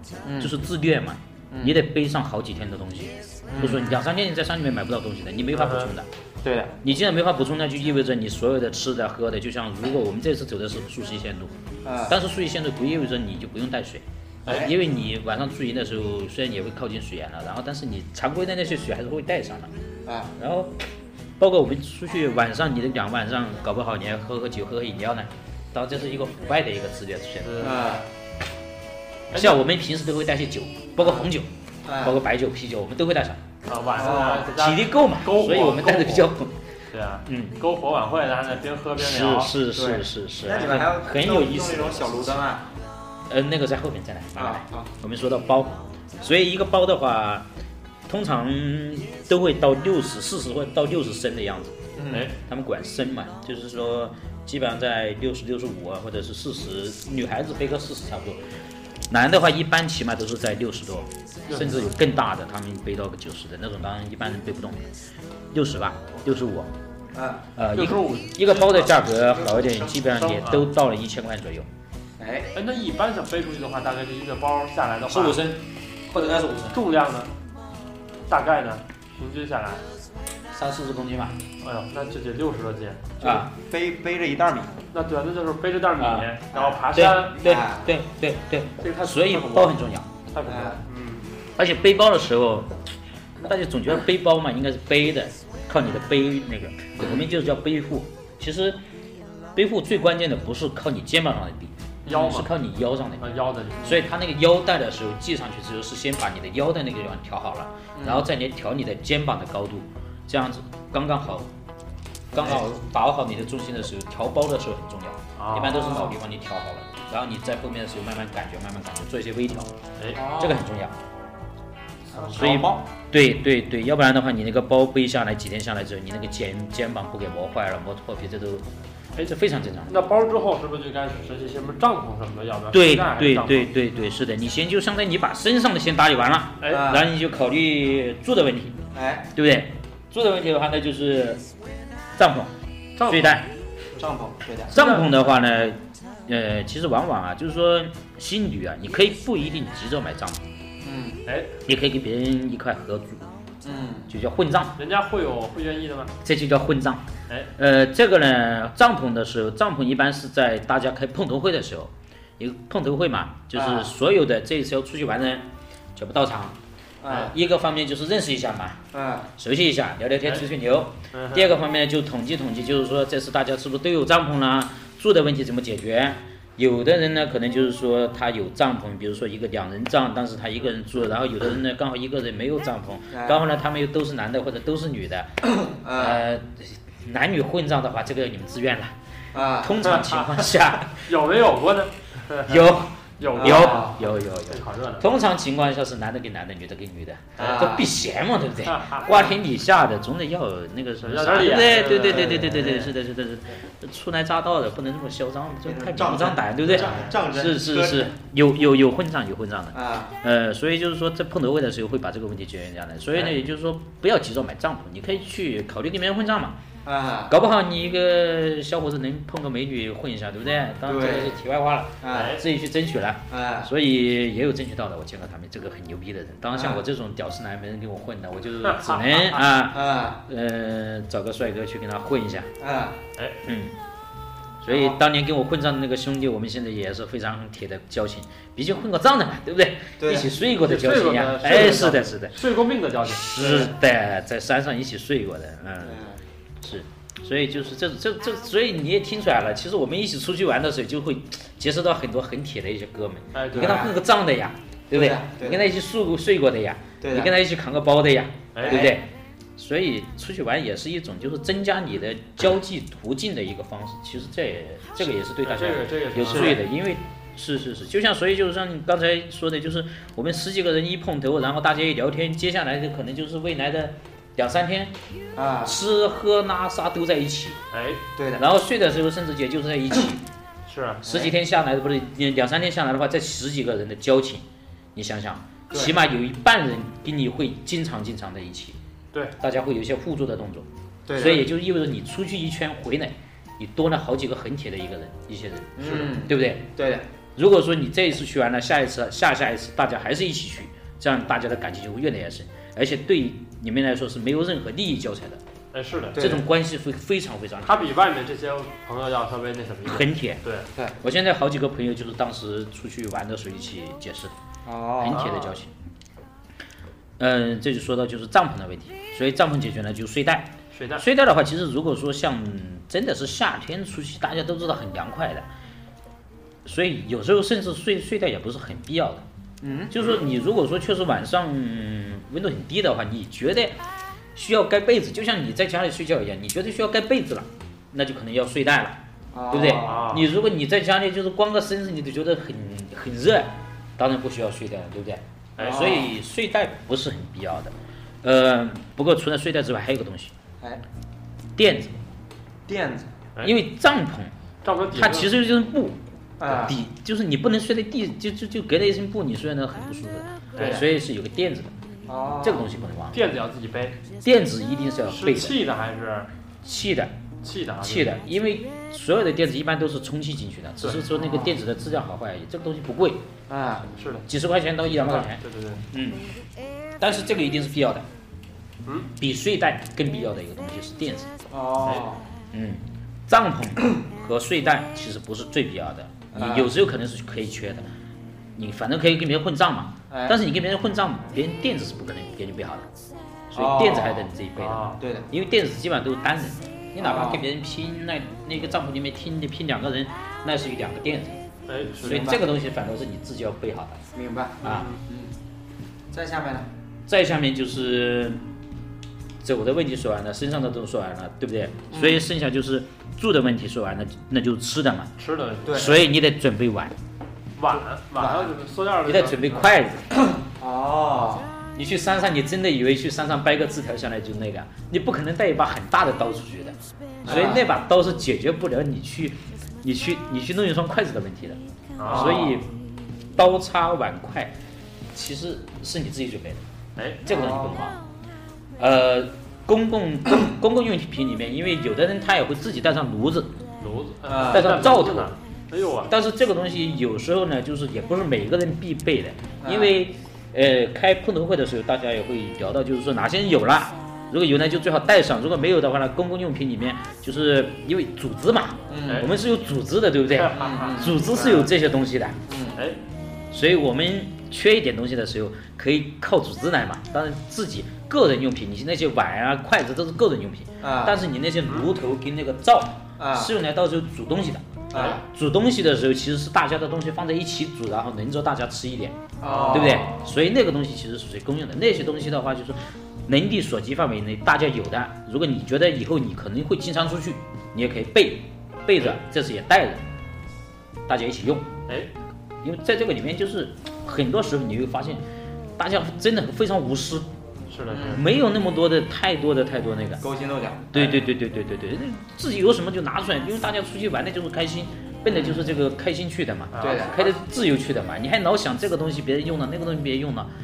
就是自虐嘛，你得背上好几天的东西，嗯就说两三天你在山里面买不到东西的，你没法补充的。对的，你既然没法补充，那就意味着你所有的吃的喝的，就像如果我们这次走的是溯溪线路，嗯啊但是溯溪线路不意味着你就不用带水，哎呃因为你晚上驻营的时候虽然也会靠近水源了，然后但是你常规的那些水还是会带上的，啊，然后包括我们出去晚上你的两晚上搞不好你还喝喝酒喝喝饮料呢，然后这是一个户外的一个策略选择，是啊，像我们平时都会带些酒，包括红酒，哎包括白酒、啤酒，我们都会带上，啊，晚上啊，在家体力够嘛，篝火所以我们带的比较篝火对啊，嗯，篝火晚会，大家边喝边聊，是是对是是是，那你们还要很弄有意思弄那。种小炉灯啊？呃，那个在后面再来。啊啊，我们说到包，所以一个包的话，通常都会到六十、四十或到六十升的样子，哎，他们管升嘛，就是说基本上在六十、六十五啊，或者是四十，女孩子背个四十差不多。男的话，一般起码都是在六十多，甚至有更大的，他们背到个九十的那种，当然一般人背不动，六十吧，六十五，啊，呃，一个65一个包的价格好一点，基本上也升啊都到了一千块左右，哎，哎，那一般想背出去的话，大概这一个包下来的话，升或者二十五升，重量呢，大概呢，平均下来，三四十公斤吧，哎呦，那就得六十多斤。啊。背背着一袋米，那对啊，那就是背着袋米，啊然后爬对山，对啊对对对，这个太所以太恐怖包了很重要。太恐怖了哎。嗯，而且背包的时候，大家总觉得背包嘛，应该是背的，靠你的背那个，我们就是叫背负。其实背负最关键的不是靠你肩膀上的力，腰嘛是靠你腰上的力。那腰的里面所以他那个腰带的时候系上去之后，是先把你的腰带那个地方调好了，嗯然后再你调你的肩膀的高度，这样子刚刚好，刚好哎把握好你的重心的时候，调包的时候很重哦要，一般都是脑力帮你调好了，然后你在后面的时候慢慢感觉，慢慢感觉，做一些微调，哎，啊这个很重要。所以包对对对，要不然的话，你那个包背下来几天下来之后，你那个肩肩膀不给磨坏了，磨破皮这都，哎，这非常正常。那包之后是不是就该实习什么帐篷什么的？要不要？对膝盖还是对帐篷对。对对，是的，你先就相当于你把身上的先打理完了，哎，啊然后你就考虑住的问题，哎，对不对？住的问题的话，那就是帐篷、帐睡篷袋。帐篷睡袋，帐篷的话呢，呃，其实往往啊，就是说新女啊，你可以不一定急着买帐篷，嗯哎，也可以跟别人一块合租，嗯，就叫混帐，人家会有会愿意的吗？这就叫混帐。哎，呃，这个呢，帐篷的时候，帐篷一般是在大家开碰头会的时候，一个碰头会嘛，就是啊所有的这一次要出去玩的人哎全部到场。哎，一个方面就是认识一下嘛，嗯，熟悉一下，聊聊天，哎吹吹牛。嗯哼第二个方面就统计统计，就是说这次大家是不是都有帐篷啦？住的问题怎么解决？有的人呢，可能就是说他有帐篷，比如说一个两人帐，但是他一个人住；然后有的人呢，刚好一个人没有帐篷，哎刚好呢他们又都是男的或者都是女的，嗯，呃，男女混帐的话，这个你们自 愿了。啊，通常情 况下有没有过呢？有有有过啊有有有，这好热闹。通常情况下是男的给男的，女的给女的，啊这避嫌嘛，对不对？瓜田李下的总得要有那个什么要啥，点对脸不对？对对对对对对对对，对是的是的是的，初来乍到的不能这么嚣张，就太仗明目张胆，对不对？仗仗着是是是，有有有混账有混账的，啊，呃，所以就是说在碰头位的时候会把这个问题解决下来，所以呢，哎也就是说不要急着买帐篷，你可以去考虑跟别人混账嘛，啊，搞不好你一个小伙子能碰个美女混一下，对不对？当然这个对是题外话了，啊，自己去争取了。啊，所以也有争取到的，我见过他们这个很牛逼的人。当然像啊我这种屌丝男没人跟我混的，我就只能啊，啊，呃，找个帅哥去跟他混一下。啊，嗯，所以当年跟我混账的那个兄弟，我们现在也是非常铁的交情，毕竟混过账的嘛，对不对？对一起睡过的交睡过的情呀。睡过的哎，是的，是的，睡过命的交情。是的，在山上一起睡过的，嗯，嗯，是。所以就是这这这，所以你也听出来了，其实我们一起出去玩的时候，就会结识到很多很铁的一些哥们。哎，你对跟他混个账的呀，对不对的对的你跟他一起睡过睡过的呀，对的啊你跟他一起扛个包的呀，哎对不对？所以出去玩也是一种，就是增加你的交际途径的一个方式。其实这也这个也是对大家这个这个是有助于的，因为是是是，就像所以就是像你刚才说的，就是我们十几个人一碰头，然后大家一聊天，接下来的可能就是未来的两三天，啊，吃喝拉撒都在一起，哎，对的，然后睡的时候甚至也就是在一起。是啊十几天下来，不是两三天下来的话，这十几个人的交情，你想想，对起码有一半人跟你会经常经常在一起，对，大家会有一些互助的动作，对的，所以也就意味着你出去一圈回来，你多了好几个很铁的一个人一些人，嗯，对不对？对的，如果说你这一次去完了，下一次、下下一次大家还是一起去，这样大家的感情就会越来越深，而且对于你们来说是没有任何利益交缠的，哎，是的，对这种关系会非常非常他比外面这些朋友要稍微那什么一点。很铁。对，我现在好几个朋友就是当时出去玩的时候一起结识的。哦，很铁的交情。嗯，这就说到就是帐篷的问题，所以帐篷解决呢就睡袋。睡袋睡袋的话，其实如果说像真的是夏天出去，大家都知道很凉快的，所以有时候甚至睡睡袋也不是很必要的。嗯，就是说你如果说确实晚上、嗯温度很低的话，你觉得需要盖被子，就像你在家里睡觉一样，你觉得需要盖被子了，那就可能要睡袋了。对不对啊哦你如果你在家里就是光个身子，你都觉得很很热，当然不需要睡袋了，对不对？哎所以睡袋不是很必要的。呃，不过除了睡袋之外，还有一个东西，哎，垫子，垫子，哎因为帐篷帐篷底它下其实就是布啊，底，就是你不能睡在地，就就就隔着一层布，你睡那很不舒服的。对所以是有个垫子的，哦，这个东西不能忘了。垫子要自己背，垫子一定是要是备的，气的还是气的，气的啊？气的，因为所有的垫子一般都是充气进去的，只对是说那个垫子的质量好坏而已。这个东西不贵，啊，是的，几十块钱到一两百块钱。对对对，嗯，但是这个一定是必要的。嗯，比睡袋更必要的一个东西是垫子。哦，嗯，帐篷和睡袋其实不是最必要的，啊你有时候可能是可以缺的。你反正可以跟别人混账嘛，哎但是你跟别人混账，别人垫子是不可能给你背好的，所哦以垫子还得你自己背的，啊，对的，因为垫子基本上都是单人，你哪怕哦跟别人拼，那那个帐篷里面拼你拼两个人，那是有两个垫子，哎，所是以这个东西反倒是你自己要背好的明白。啊。嗯，再下面呢？再下面就是走的问题说完了，身上的都说完了，对不对？所以剩下就是住的问题说完了，那就是吃的嘛。吃的对所以你得准备碗，碗碗上就是塑料的，你得准备筷子。哦，你去山上，你真的以为去山上掰个枝条下来就那个，你不可能带一把很大的刀出去的，所以那把刀是解决不了你去，你去，你去弄一双筷子的问题的。啊，所以，刀叉碗筷，其实是你自己准备的，哎，这个东西不用慌。呃，公共公公共用品里面，因为有的人他也会自己带上炉子，炉子啊带上灶头呢，哎呦啊，但是这个东西有时候呢，就是也不是每个人必备的，因为，呃，开碰头会的时候，大家也会聊到，就是说哪些人有了，如果有呢就最好带上，如果没有的话呢，公共用品里面就是因为组织嘛，嗯我们是有组织的，对不对？啊哈哈，组织是有这些东西的，嗯哎，所以我们缺一点东西的时候，可以靠组织来嘛。当然，自己个人用品，你那些碗啊、筷子都是个人用品，啊嗯但是你那些炉头跟那个灶啊是用来到时候煮东西的。啊煮东西的时候，其实是大家的东西放在一起煮，然后轮着大家吃一点，哦对不对？所以那个东西其实属于公用的。那些东西的话，就是能力所及范围内大家有的，如果你觉得以后你可能会经常出去，你也可以备备嗯着，这次也带着，大家一起用。哎，因为在这个里面，就是很多时候你会发现，大家真的非常无私，是的，是的，没有那么多的太多的太多那个。勾心斗角。哎对对对对对对对，那自己有什么就拿出来，因为大家出去玩的就是开心，奔的就是这个开心去的嘛，啊对的开的自由去的嘛，你还老想这个东西别人用了，那个东西别人用了，啊